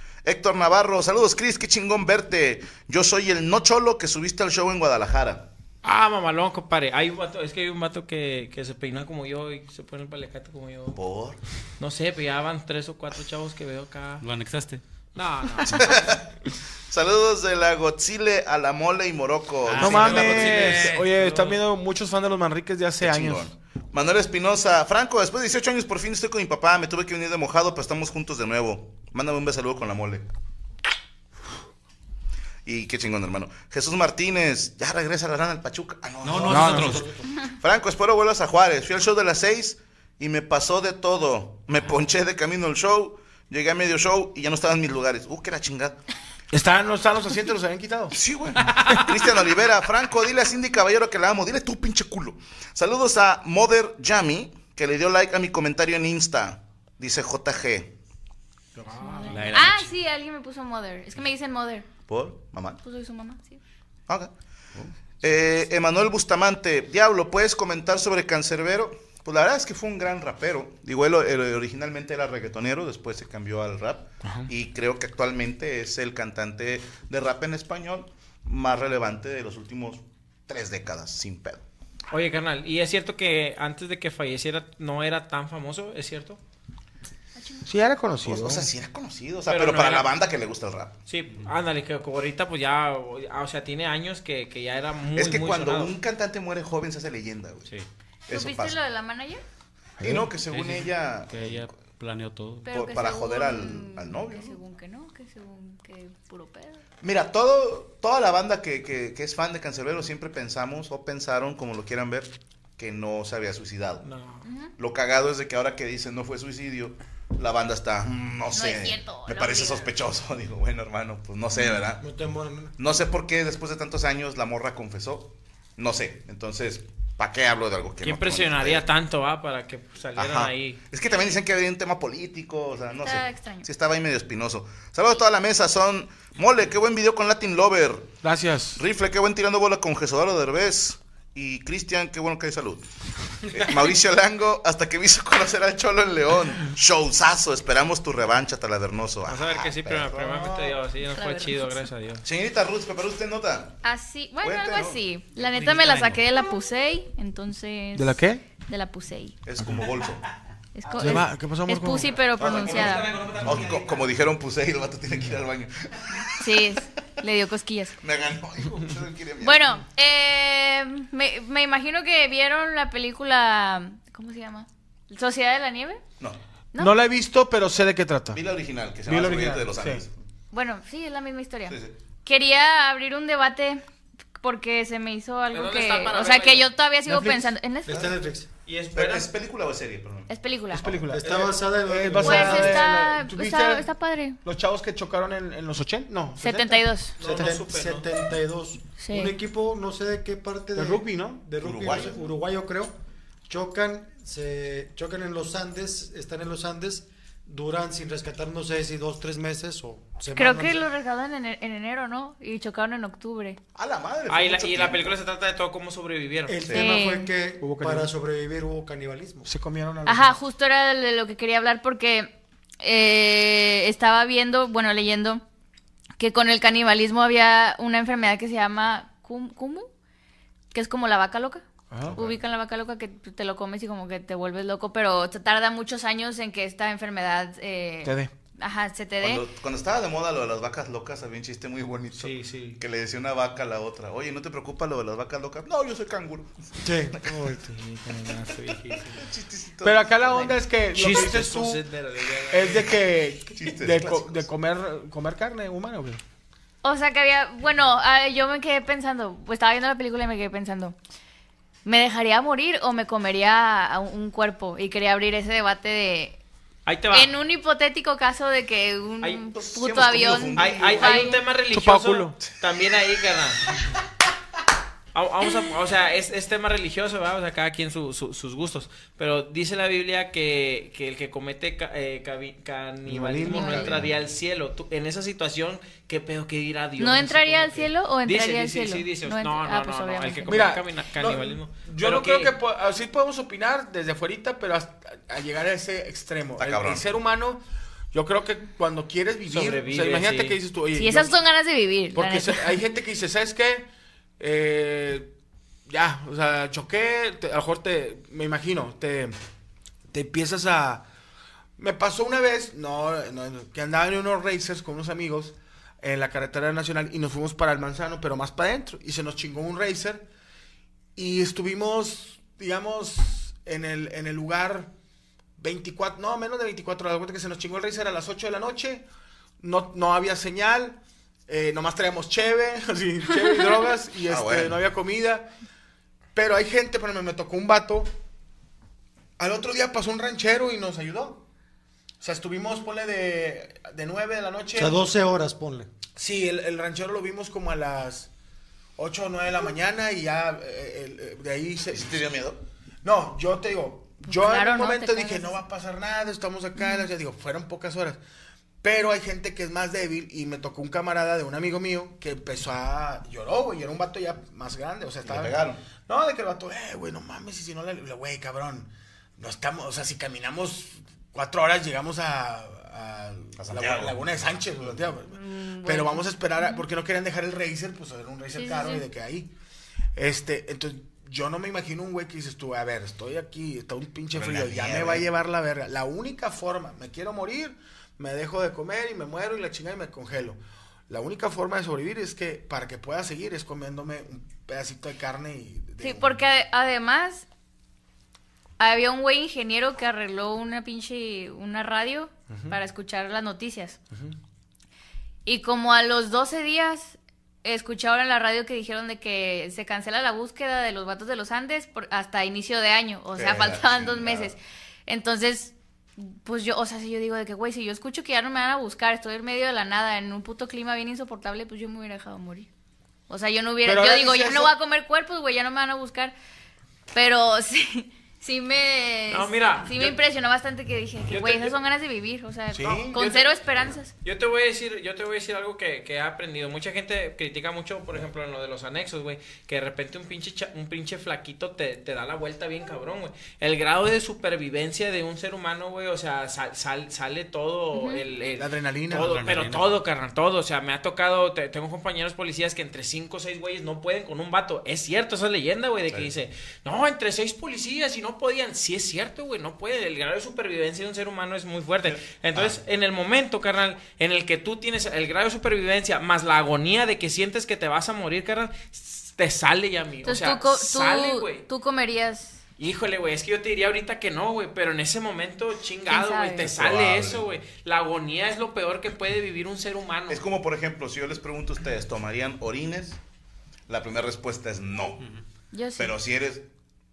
Héctor Navarro, saludos Cris, qué chingón verte. Yo soy el no cholo que subiste al show en Guadalajara. Ah, mamalón, compadre. Hay un vato, es que hay un vato que, que se peina como yo y se pone el palecato como yo. ¿Por? No sé, pero ya van tres o cuatro chavos que veo acá. Lo anexaste. No, no. Saludos de la Godzile a la Mole y Morocco. Ah, Sí, No No la mames. Godzile. Chingón. Oye, están viendo muchos fans de los Manriques de hace años. Chingón. Manuel Espinosa, Franco, después de 18 años por fin estoy con mi papá, me tuve que venir de mojado, pero estamos juntos de nuevo. Mándame un besaludo con la mole. Y qué chingón, hermano. Jesús Martínez, ya regresa la rana al Pachuca. Ah, no, No, no. no, No, nosotros. Franco, espero vuelvas a Juárez. Fui al show de las 6 y me pasó de todo. Me ponché de camino al show, llegué a medio show y ya no estaban mis lugares. Uh, que la chingada. Están, no están los asientos, los habían quitado. Sí, güey. Cristian Olivera, Franco, dile a Cindy Caballero que la amo. Dile tú, pinche culo. Saludos a Mother Yami, que le dio like a mi comentario en Insta. Dice JG. La de la Ah, noche. sí, alguien me puso mother. Es que me dicen mother. ¿Por? Mamá. Pues soy su mamá, sí. Ok. Eh, Emanuel Bustamante, Diablo, ¿puedes comentar sobre Cancerbero? Pues la verdad es que fue un gran rapero. Digo, él, él originalmente era reggaetonero, después se cambió al rap. Y creo que actualmente es el cantante de rap en español más relevante de los últimos tres décadas, sin pedo. Oye, carnal, ¿y es cierto que antes de que falleciera no era tan famoso? ¿Es cierto? Sí, ya era O- conocido. O sea, sí era conocido, o sea, pero, Pero no para era- la banda que le gusta el rap. Sí, ándale, que ahorita pues ya, o o sea, tiene años que, que ya era muy, es que muy cuando sonado. un cantante muere joven se hace leyenda, güey. Sí. Eso ¿Supiste lo pasa. de la manager? Y no, que según Sí, sí, sí. ella... Que ella planeó todo. Pero Por- que para según- joder al- al novio, Que ¿no? según que no, que según que puro pedo. Mira, todo, toda la banda que, que- que es fan de Cancerbero siempre pensamos o pensaron, como lo quieran ver, que no se había suicidado. No. Lo cagado es de que ahora que dicen no fue suicidio, la banda está, "Mm, no sé, es cierto, me lo parece obligan". sospechoso. Digo, bueno, hermano, pues no sé, ¿verdad? No sé por qué después de tantos años la morra confesó. No sé, entonces, ¿para qué hablo de algo que ¿Quién no tengo ni idea? presionaría tanto, ah, para que salieran Ajá. ahí? Es que también dicen que había un tema político, o sea, no Está sé. extraño. Sí, estaba ahí medio espinoso. Saludos a toda la mesa, son Mole, qué buen video con Latin Lover. Gracias. Rifle, qué buen tirando bola con Jesodaro Derbez. Y Cristian, qué bueno que hay salud. Eh, Mauricio Lango, hasta que me hizo conocer al Cholo en León. Showzazo, esperamos tu revancha, talavernoso. Vas a ver que sí, pero Ah, primeramente Dios, sí, no La fue verdad. chido, gracias a Dios. Señorita Ruth, ¿preparó usted nota? Así, Ah, bueno, Cuéntalo. algo así. La neta me la Primita, saqué de la Pusey, entonces. ¿De la qué? De la Pusey. Es como golfo. Es co- Ah, Se es- va- ¿qué pasó, amor? Es Pussy, Ah, pero pronunciada. O Oh, co- como dijeron, puse el vato tiene que ir al baño. Sí, es- le dio cosquillas. Me ganó. hijo, usted quiere mierda. Bueno, eh, me, me imagino que vieron la película. ¿Cómo se llama? ¿Sociedad de la Nieve? No. No. No. la he visto, pero sé de qué trata. Vi la original, que se Vi llama la Sobreviviente de original, los Andes. Bueno, sí, es la misma historia. Sí, sí. Quería abrir un debate porque se me hizo algo dónde que. está para O sea, verla que yo? yo todavía sigo Netflix. pensando. ¿En Netflix? Está en Netflix. Y Pero, espera, ¿Es película o es serie? Perdón. Es película. Es película. Está basada en- Es Pues Eh, basada en- está, ¿Tú viste está, está padre. Eh, Los chavos que chocaron en, en los 80, no. 72. No, no Seten- supe, ¿no? 72. Sí. Un equipo, no sé de qué parte de, De rugby, ¿no? De rugby, Uruguayo. uruguayo. uruguayo, creo. Chocan, se chocan en los Andes, están en los Andes, duran sin rescatar, no sé si dos, tres meses o Creo semanas. que lo rescataron en, en enero, ¿no? Y chocaron en octubre. A la madre. Ah, fue y la, mucho y la tiempo. película se trata de todo cómo sobrevivieron. El Sí. tema Sí. fue que Hubo para canibalismo. sobrevivir hubo canibalismo. Se comieron a los Ajá, justo era de lo que quería hablar porque eh, estaba viendo, bueno, leyendo que con el canibalismo había una enfermedad que se llama cum- cumu, que es como la vaca loca. Ajá. Ubican la vaca loca que tú te lo comes y como que te vuelves loco, pero te tarda muchos años en que esta enfermedad eh, Te dé. Ajá, se te dé. Cuando, cuando estaba de moda lo de las vacas locas, había un chiste muy bonito. Sí, sí. Que le decía una vaca a la otra, oye, ¿no te preocupa lo de las vacas locas? No, yo soy canguro. Sí. Chistes, Chistecito. Pero acá la onda es que lo que dices tú entonces, de la- de la- es de que Chistes de, co- clásicos. de comer comer carne humana o qué? O sea que había, bueno, ah, yo me quedé pensando, pues estaba viendo la película y me quedé pensando, ¿me dejaría morir o me comería a un, un cuerpo? Y quería abrir ese debate de Ahí te va. En un hipotético caso de que un Ay, pues, sí hemos comido puto avión. juntos. Hay, hay- hay falle. un tema Chupado religioso culo. también ahí, carnal. Ah, Vamos a, o sea, es, es tema religioso, ¿verdad? O sea, cada quien su- su- sus gustos. Pero dice la Biblia que, que el que comete ca- eh, cabi- canibalismo no Canibalismo. entraría al cielo. Tú, en esa situación, ¿qué pedo que dirá Dios? ¿No sé entraría cómo al que- cielo o Dice, entraría al dice, cielo? sí, dice, no, No no, entra- ah, no, pues, no, el obviamente. que comete Mira, camina- no, canibalismo. yo ¿Pero no creo qué? que po- así podemos opinar desde afuerita, pero hasta, a llegar a ese extremo. Está El, cabrón. el ser humano, yo creo que cuando quieres vivir, o Sobrevive, sea, imagínate sí. que dices tú, oye, Sí, yo- esas son ganas de vivir. la porque neta. se- hay gente que dice, ¿sabes qué? Eh, ya, o sea, choqué, te- a lo mejor te, me imagino, te, te empiezas a... Me pasó una vez, no, no, no, que andaba en unos racers con unos amigos en la carretera nacional y nos fuimos para el Manzano, pero más para adentro. Y se nos chingó un racer y estuvimos, digamos, en el, en el lugar 24, no, menos de 24 horas. Recuerda que se nos chingó el racer a las 8 de la noche, no, no había señal, eh, nomás traíamos cheve, así, cheve y drogas, y Ah, este, bueno. no había comida. Pero hay gente, por ejemplo, me tocó un vato. Al otro día pasó un ranchero y nos ayudó. O sea, estuvimos, ponle, de, de 9 de la noche. O sea, 12 horas, ponle. Sí, el, el ranchero lo vimos como a las 8 o 9 de la mañana y ya eh, el- eh, de ahí se... ¿Y si te dio miedo? No, yo te digo, yo Claro, en un ¿no? momento Te dije, cagas. no va a pasar nada, estamos acá, o sea, digo, fueron pocas horas. Pero hay gente que es más débil y me tocó un camarada de un amigo mío que empezó a lloró, güey, y era un vato ya más grande, o sea, estaba... pegaron? No, de que el vato, eh, güey, no mames, y si no le... le- Güey, cabrón, no estamos, o sea, si caminamos cuatro horas llegamos a... a A la Santiago. Laguna de Sánchez, güey, Santiago. Pero vamos a esperar, a- porque no querían dejar el Racer, pues era un Racer Mm, Sí, sí, caro sí. y de que ahí. Este, entonces, yo no me imagino un güey que dices tú, a ver, estoy aquí, está un pinche Pero en frío, la ya me nieve. va a llevar la verga. La única forma, me quiero morir, me dejo de comer y me muero y la chingada y me congelo. La única forma de sobrevivir es que, para que pueda seguir, es comiéndome un pedacito de carne y... de Sí, un- porque ade- además había un güey ingeniero que arregló una pinche una radio para escuchar las noticias. Y como a los 12 días escucharon en la radio que dijeron de que se cancela la búsqueda de los vatos de los Andes por- hasta inicio de año, o sea, Qué la faltaban dos chingada. meses. Entonces, pues yo, o sea, si yo digo de que, güey, si yo escucho que ya no me van a buscar, estoy en medio de la nada, en un puto clima bien insoportable, pues yo me hubiera dejado morir. O sea, yo no hubiera, Pero yo ahora digo, dice ya no eso- voy a comer cuerpos, güey, ya no me van a buscar. Pero sí, sí me. No, mira, Sí me yo- impresionó bastante que dije, que, yo güey, te- esas yo- son ganas de vivir, o sea, Sí, con yo con te- cero esperanzas. Yo te voy a decir, yo te voy a decir algo que, que he aprendido. Mucha gente critica mucho, por ejemplo, en lo de los anexos, güey, que de repente un pinche cha- un pinche flaquito te, te da la vuelta bien cabrón, güey. El grado de supervivencia de un ser humano, güey, o sea, sal- sal- sale todo el, el- La adrenalina. todo, La pero todo, carnal, todo, o sea, me ha tocado, te- tengo compañeros policías que entre cinco o seis güeyes no pueden con un vato. Es cierto esa leyenda, güey, de que dice, "No, entre seis policías y no podían." Sí es cierto, güey, no puede, el grado de supervivencia de un ser humano es muy fuerte. Entonces, Ah. en el momento, carnal, en el que tú tienes el grado de supervivencia más la agonía de que sientes que te vas a morir, carnal, s- te sale ya, amigo. O Entonces sea, tú, co- sale, tú, güey. tú comerías. Híjole, güey, es que yo te diría ahorita que no, güey, pero en ese momento, chingado, ¿Quién güey, sabe? te Es sale probable. eso, güey. La agonía es lo peor que puede vivir un ser humano. Es como, por ejemplo, si yo les pregunto a ustedes, ¿tomarían orines? La primera respuesta es no. Yo sí. Pero si eres...